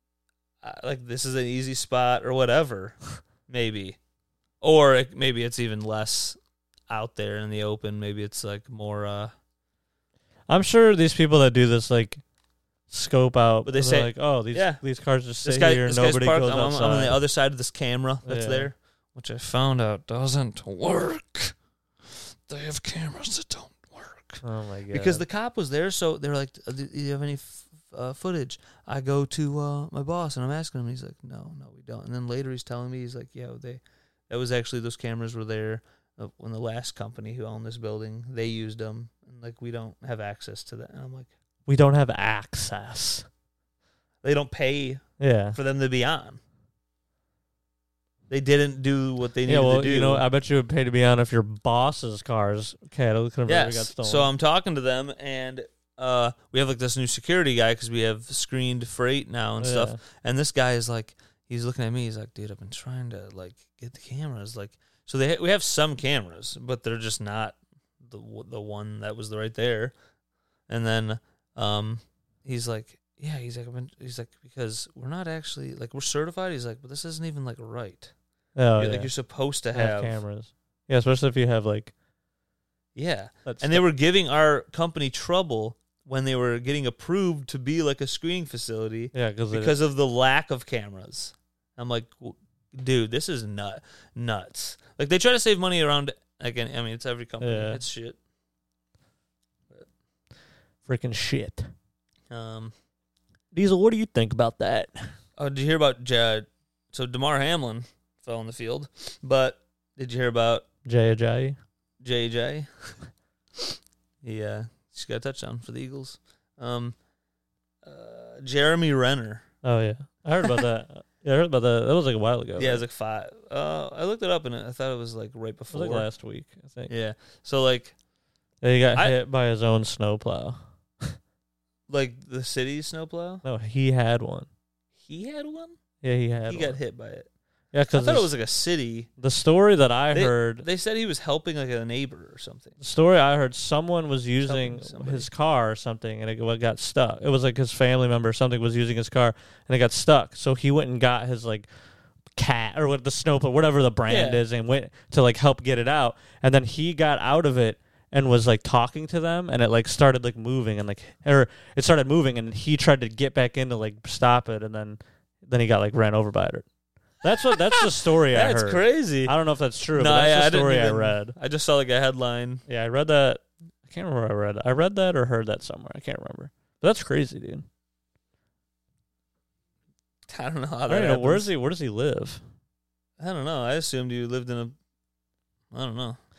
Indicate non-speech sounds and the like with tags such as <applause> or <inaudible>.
uh, like this is an easy spot <laughs> or whatever, maybe, or it, maybe it's even less out there in the open. Maybe it's like more. uh I'm sure these people that do this like scope out, But they and say- they're like, oh, these yeah. these cars just This sit guy, here. this guy's Nobody parked. goes I'm, I'm outside. on the other side of this camera that's Yeah. there, which I found out doesn't work. They have cameras that don't work. Oh my god. because the cop was there. So they're like, "Do you have any f- uh, footage?" I go to uh, my boss and I'm asking him. He's like, "No, no, we don't." And then later he's telling me, he's like, "Yeah, they that was actually those cameras were there uh, when the last company who owned this building they used them, and like we don't have access to that." And I'm like, we don't have access. "They don't pay Yeah. for them to be on. They didn't do what they needed Yeah. to Well, do." you know, I bet you would pay to be on if your boss's car's cattle converter got Yes. stolen. So I'm talking to them, and uh, we have like this new security guy because we have screened freight now and Oh, Yeah. stuff. And this guy is like, he's looking at me. He's like, dude, I've been trying to like get the cameras. Like, so they we have some cameras, but they're just not the w- the one that was right there. And then um, he's like, yeah, he's like, I've been, he's like, because we're not actually like we're certified. He's like, but this isn't even like right. Oh, You're- yeah. Like you're supposed to Have have, cameras. Yeah, especially if you have like. yeah. That's And they were giving our company trouble when they were getting approved to be like a screening facility yeah, cause they- because of the lack of cameras. I'm like, w- dude, this is nut nuts. Like they try to save money around. Again, I mean, it's every company. Yeah. It's shit. freaking shit. Um, Diesel, what do you think about that? oh, did you hear about Jad? So Demar Hamlin fell in the field, but did you hear about Jay Ajayi? JJ? <laughs> yeah, she got a touchdown for the Eagles. Um, uh, Jeremy Renner. Oh yeah, I heard about <laughs> that. Yeah, I heard about that. That was like a while ago. Yeah, it right? was like five. Uh, I looked it up and I thought it was like right It before. was like last week, I think. Yeah. So like, He got I- hit by his own snowplow. Like the city's snowplow, No, he had one. he had one. Yeah, he had. he one. got hit by it. Yeah, I because thought it was like a city. the story that I They- heard. They said he was helping like a neighbor or something. The story I heard: someone was using somebody. his car or something, and it got- got stuck. It was like his family member or something was using his car, and it got stuck. So he went and got his like cat or what the snowplow, whatever the brand Yeah. is, and went to like help get it out. And then he got out of it and was like talking to them, and it like started like moving and like or it started moving, and he tried to get back in to like stop it, and then then he got like ran over by it. That's what that's the story I heard. That's crazy. I don't know if that's true, No, but yeah, that's I the didn't story I even- read. I just saw like a headline. <laughs> Yeah, I read that. I can't remember. Where I read. I read that or heard that somewhere. I can't remember. But that's crazy, dude. I don't know how I Oh, that. don't even know happens. where does he. Where does he live? I don't know. I assumed you lived in a. I don't know.